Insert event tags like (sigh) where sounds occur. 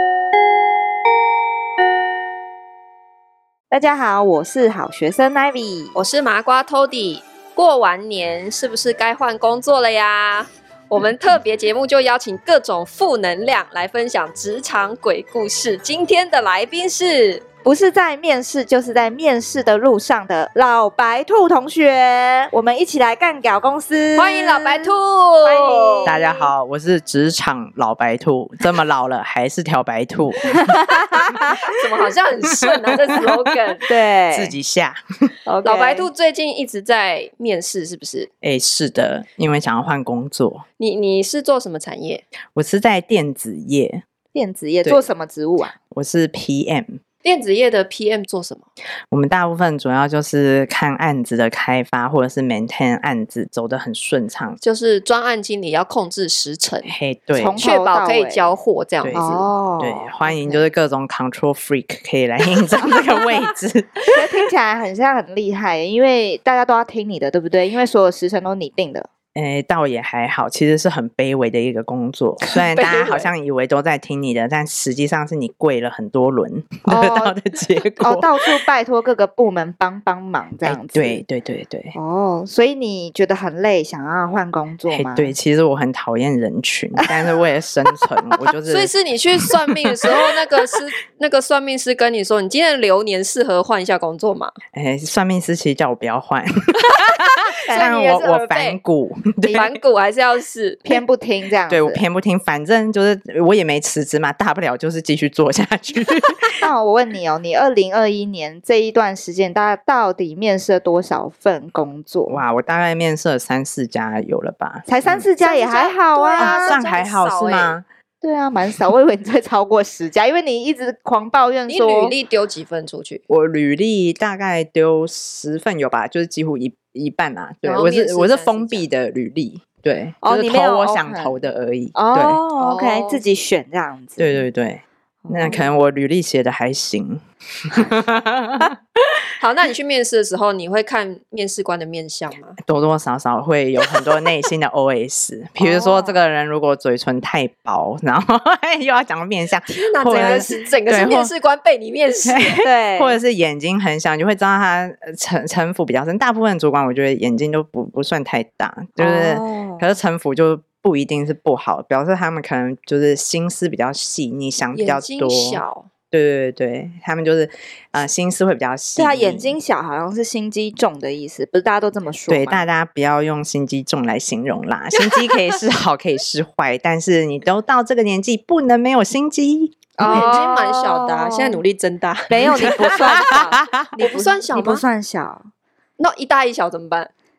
大家好，我是好学生 Ivy。我是麻瓜 Tody。过完年是不是该换工作了呀？我们特别节目就邀请各种负能量来分享职场鬼故事。今天的来宾是不是在面试，就是在面试的路上的老白兔同学，我们一起来干屌公司，欢迎老白兔，嗯欢迎大家好，我是职场老白兔，这么老了还是条 (laughs) 白兔，怎么好像很顺啊？这 (laughs) slogan。对，自己下。 OK 老白兔最近一直在面试，是不是？哎，是的，因为想要换工作，你你是做什么产业？我是在电子业，电子业对做什么职务啊？我是 PM。电子业的 PM 做什么？我们大部分主要就是看案子的开发，或者是 maintain 案子走得很顺畅。就是专案经理要控制时程，嘿，对，从确保可以到位交货这样对子。哦对，欢迎 OK 就是各种 control freak 可以来 (laughs) 应征这个位置。可是听起来很像很厉害，因为大家都要听你的，对不对？因为所有时辰都你定的。诶，倒也还好，其实是很卑微的一个工作。 (laughs) 虽然卑大家好微像以为都在听你的，但实际上是你跪了很多轮哦得到的 (laughs) 结果。哦，到处拜托各个部门帮帮忙这诶样子。哎对。对对对，哦，所以你觉得很累，想要换工作诶吗？。哎对，。其实我很讨厌人群，但是为了生存，我 (laughs) 就是所以是你去算命的时候，那个师 (laughs) 那个算命师跟你说，你今天的流年适合换一下工作嘛？诶，算命师其实叫我不要换， (laughs) 以但你也我是耳我背反骨，对反骨还是要试 (laughs) 偏不听这样子。对我偏不听，反正就是我也没辞职嘛，大不了就是继续做下去。 (laughs) 那我问你哦，你二零二一年这一段时间，大家到底面试了多少份工作？，哇，我大概面试了三四家有了吧？嗯才三四家也还好对啊啊。啊，这算样还很好少欸是诶吗？对啊，蛮少。我以为你会超过十家，因为你一直狂抱怨你说履历丢几分出去？我履历大概丢十份有吧，就是几乎一一半啦、对，然后我面是试我是才是封这样闭的履历，对，哦就你是没投有我 open 想投的而已。哦对，OK，自己选这样子。对对对对，那可哦能我履历写的还行。好，那你去面试的时候，你会看面试官的面相吗？多多少少会有很多内心的 OS，比如说哦这个人如果嘴唇太薄，然后 (laughs) 哎又要讲面相， (laughs) 那整或者个是整个对是或面试官被你面试，对， (laughs) 或者是眼睛很小，你就会知道他呃城城府比较深。大部分主管我觉得眼睛都不不算太大，就是、哦可是城府就不一定是不好，表示他们可能就是心思比较细腻，想比较眼睛多。小，对对对，他们就是呃心思会比较细对腻。啊，眼睛小好像是心机重的意思，不是大家都这么说吗？对大家不要用心机重来形容啦，心机可以是好，可以是坏，但是你都到这个年纪，不能没有心机。哦眼睛蛮小的啊，现在努力增大。没有你不 (laughs) 算小，哦你不算小你不吗？算小 (laughs) 那一大一小怎么办？